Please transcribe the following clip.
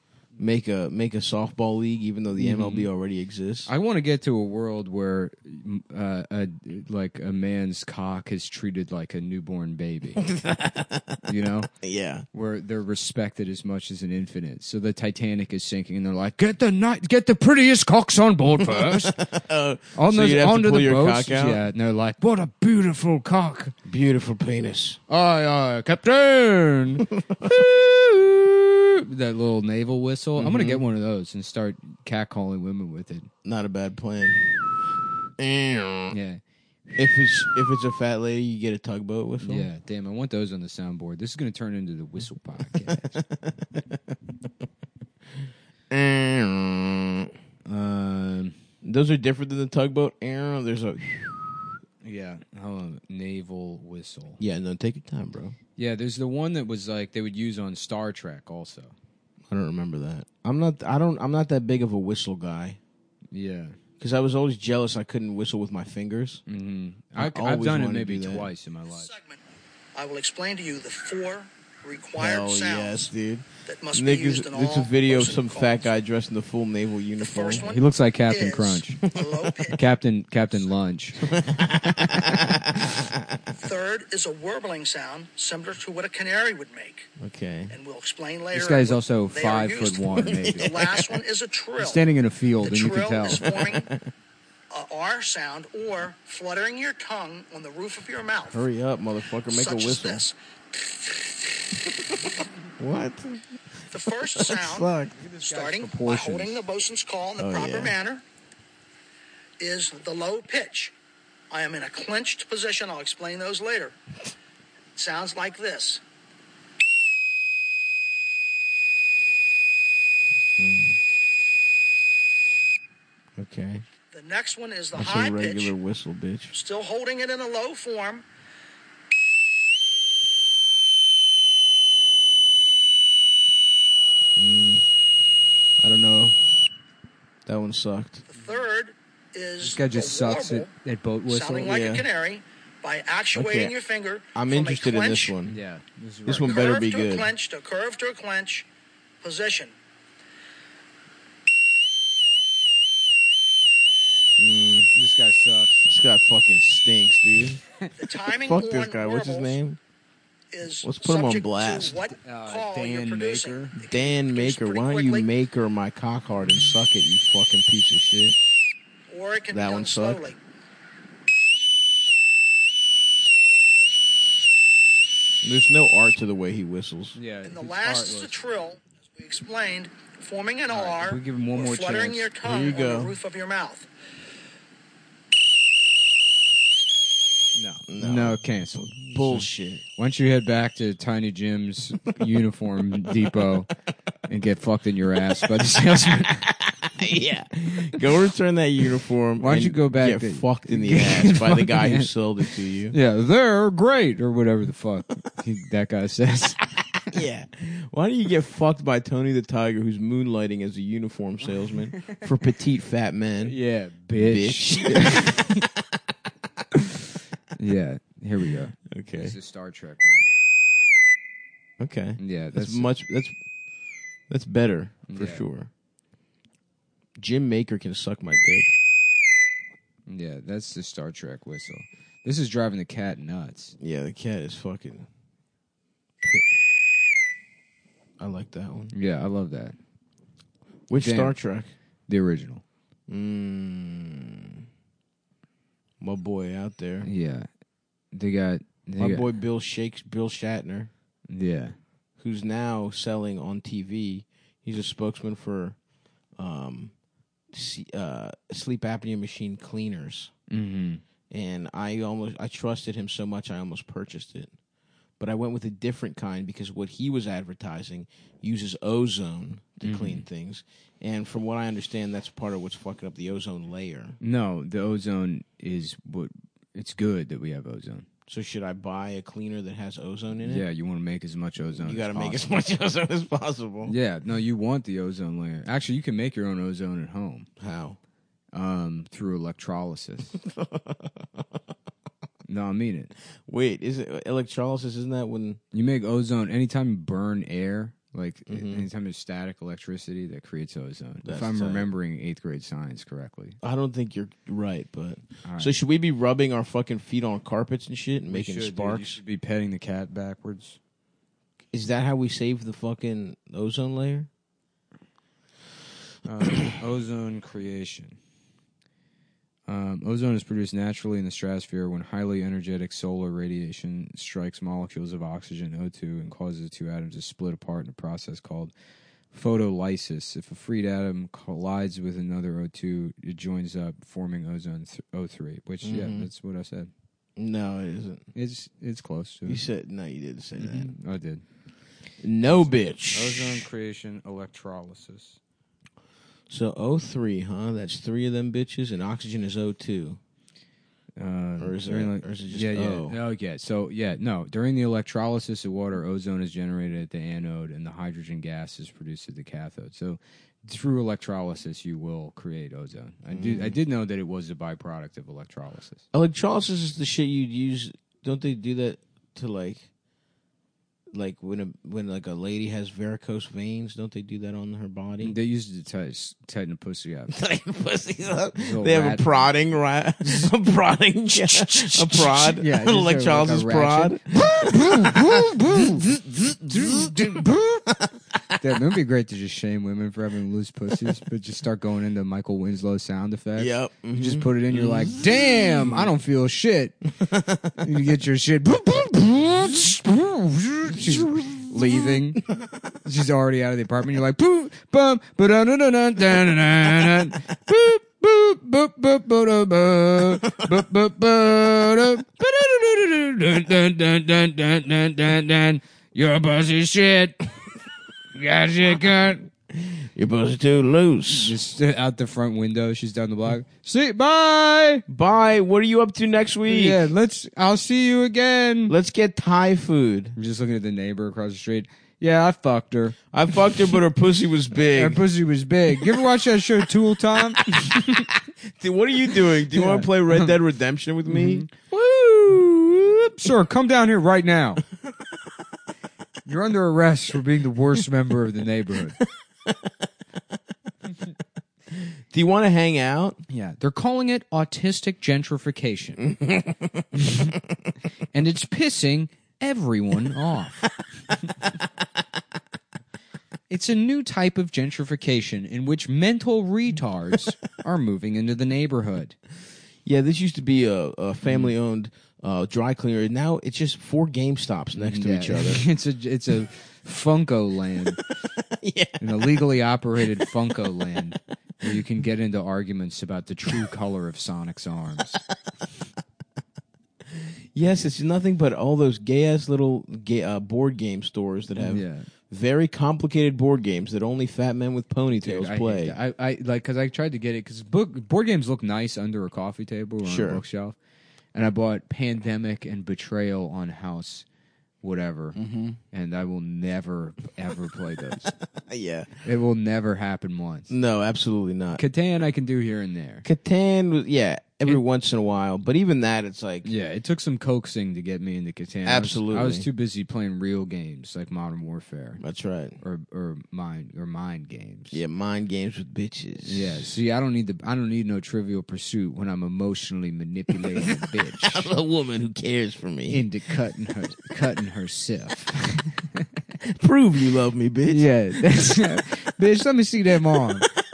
Make a make a softball league, even though the MLB already exists. I want to get to a world where, m- uh, a, like, a man's cock is treated like a newborn baby. you know, yeah. where they're respected as much as an infant. So the Titanic is sinking, and they're like, "Get the night, get the prettiest cocks on board first. on Oh, so those- you'd have to onto pull the your boats." cock out? Yeah, and they're like, "What a beautiful cock! Beautiful penis. Aye, aye, Captain." that little naval whistle. I'm gonna get Mm-hmm. one of those and start catcalling women with it. Not a bad plan. if Yeah, it's if it's a fat lady, you get a tugboat whistle. yeah. Damn, I want those on the soundboard. This is gonna turn into the whistle podcast. um. Those are different than the tugboat. Eh, There's a Yeah. Oh, naval whistle. yeah. No, take your time, bro. Yeah, there's the one that was like they would use on Star Trek also. I don't remember that. I'm not. I don't. I'm not that big of a whistle guy. Yeah. Because I was always jealous I couldn't whistle with my fingers. I I, have always done wanted it to maybe do that. twice in my life. segment, I will explain to you the four required Hell yes, sounds dude. that must Nick be is used in all it's a video of person some calls. fat guy dressed in the full naval uniform. first one- He looks like Captain is Crunch. a low pitch. Captain Captain Lunch. Third is a warbling sound similar to what a canary would make, Okay. and we'll explain later. This guy's what also they are five used foot for. one, maybe. The last one is a trill. Standing in a the field, and you trill can tell. is forming a R sound or fluttering your tongue on the roof of your mouth. Hurry up, motherfucker! Make such a as whistle. this. What? The first sound, Fuck. starting by proportions. holding the bosun's call in the Oh, proper yeah. manner, is the low pitch. I am in a clenched position. I'll explain those later. Sounds like this. Okay. The next one is the That's high a regular pitch, whistle, bitch. still holding it in a low form. I don't know. That one sucked. The third is This guy just the sucks at, warble, at boat whistle. sounding like yeah. a canary, by actuating Okay. your finger. I'm from a interested in this clenched one. yeah. This, This one. one better curve be to A good. clench to curve to a clench position. This guy sucks. This guy fucking stinks, dude. The timing Fuck on this guy. What's his warbles name? is Let's put him on subject to blast. what Uh, call you're Dan producing. Maker. It Dan can be produced Maker. pretty Why don't quickly, you make her my cock hard and suck it, you fucking piece of shit? Or it can that be done one sucked? slowly. There's no art to the way he whistles. Yeah. And the it's last is the artless. trill, as we explained, forming an right, R we'll give him one or more fluttering chance. your tongue Here you on go. the roof of your mouth. No. No, canceled. Bullshit. Why don't you head back to Tiny Jim's uniform depot and get fucked in your ass by the salesman? yeah. Go return that uniform. Why don't and you go back Get to- fucked in the Get ass by fucked the in guy the who ass. sold it to you. Yeah, they're great or whatever the fuck he, that guy says. yeah. Why do you get fucked by Tony the Tiger, who's moonlighting as a uniform salesman for petite fat men? Yeah, Bitch. yeah, here we go. okay. This is Star Trek one. Okay. Yeah, that's, that's- much. That's that's better for Yeah. sure. Jim Maker can suck my dick. Yeah, that's the Star Trek whistle. This is driving the cat nuts. Yeah, the cat is fucking. I like that one. Yeah, I love that. Which Damn. Star Trek? The original. Mm, my boy out there. Yeah, they got they My got- boy Bill Shakes Bill Shatner, Yeah, who's now selling on TV. He's a spokesman for um, C- uh, sleep apnea machine cleaners. mm-hmm. and I almost I trusted him so much I almost purchased it. But I went with a different kind because what he was advertising uses ozone to Mm-hmm. clean things, and from what I understand, that's part of what's fucking up the ozone layer. No, the ozone is what. It's good that we have ozone. So should I buy a cleaner that has ozone in it? Yeah, you want to make as much ozone. you as got to make as possible. much ozone as possible. Yeah, no, you want the ozone layer. Actually, you can make your own ozone at home How? um, through electrolysis. no, I mean it. Wait, is it electrolysis? Isn't that when? You make ozone anytime you burn air, like anytime there's static electricity that creates ozone. That's if I'm tight. remembering eighth grade science correctly. I don't think you're right, but All right. so should we be rubbing our fucking feet on carpets and shit and making You sparks? should be petting the cat backwards. Is that how we save the fucking ozone layer? Um, ozone creation. Um, ozone is produced naturally in the stratosphere when highly energetic solar radiation strikes molecules of oxygen O2 and causes the two atoms to split apart in a process called photolysis. If a freed atom collides with another O2, it joins up, forming ozone th- O3. Which, yeah, Mm-hmm. that's what I said. No, it isn't. It's it's close to You it. said no. You didn't say I did. that. No, bitch. Mm-hmm. Ozone creation electrolysis. So O three, huh? That's three of them bitches, and oxygen is O two. Uh, Or is during it- the- or is it just yeah, yeah. O? Oh, yeah. So yeah, no. During the electrolysis of water, ozone is generated at the anode, and the hydrogen gas is produced at the cathode. So through electrolysis, you will create ozone. I did. I Mm. did know that it was a byproduct of electrolysis. Electrolysis is the shit you'd use. Don't they do that to like, like when a when like a lady has varicose veins? Don't they do that on her body? They used it to tight- tighten a pussy up. Pussies up. Little They have rat- a prodding, right? a prodding, a prod, Yeah, yeah, just a- like electrolysis a prod. ratchet. That would be great to just shame women for having loose pussies, but just start going into Michael Winslow sound effects. Yep, You just put it in. You're like, damn, I don't feel shit. you get your shit. She's leaving. She's already out of the apartment. You're like, boop, bum, ba da da da da da da da boop. Boop boop boop boop boop boop boop boop boop dun dun dun dun dun dun dun Your pussy shit. Got shit cut. You're supposed to loose. Just out the front window. She's down the block. See, bye. Bye. What are you up to next week? Yeah, let's. I'll see you again. Let's get Thai food. I'm just looking at the neighbor across the street. Yeah, I fucked her. I fucked her, but her pussy was Her big. pussy was big. You ever watch that show Tool Time? Dude, what are you doing? Do you want to play Red Dead Redemption with me? Woo! Sir, come down here right now. You're under arrest for being the worst member of the neighborhood. Do you want to hang out? Yeah, they're calling it autistic gentrification. and it's pissing everyone off. it's a new type of gentrification in which mental retards are moving into the neighborhood. Yeah, this used to be a, a family owned uh, dry cleaner. Now it's just four Game Stops next to Yeah. each other. it's a it's a Funko land. An illegally operated Funko land where you can get into arguments about the true color of Sonic's arms. Yes, it's nothing but all those gay ass little gay, uh, board game stores that have Yeah. very complicated board games that only fat men with ponytails Dude, I hate play. that. I, I like because I tried to get it because book board games look nice under a coffee table or Sure. on a bookshelf, and I bought Pandemic and Betrayal on House, whatever, Mm-hmm. and I will never ever play those. yeah. it will never happen once. No, absolutely not. Catan I can do here and there. Catan was yeah. every once in a while. But even that, it's like Yeah, it took some coaxing to get me into Catan. I was- I was, Absolutely. too busy playing real games like Modern Warfare that's right. or or mind or mind games. Yeah, mind games with bitches. Yeah, see, I don't need the I don't need no Trivial Pursuit when I'm emotionally manipulating a bitch I'm a woman who cares for me. into cutting her cutting herself. Prove you love me, bitch. Yeah, that's, bitch. Let me see them on.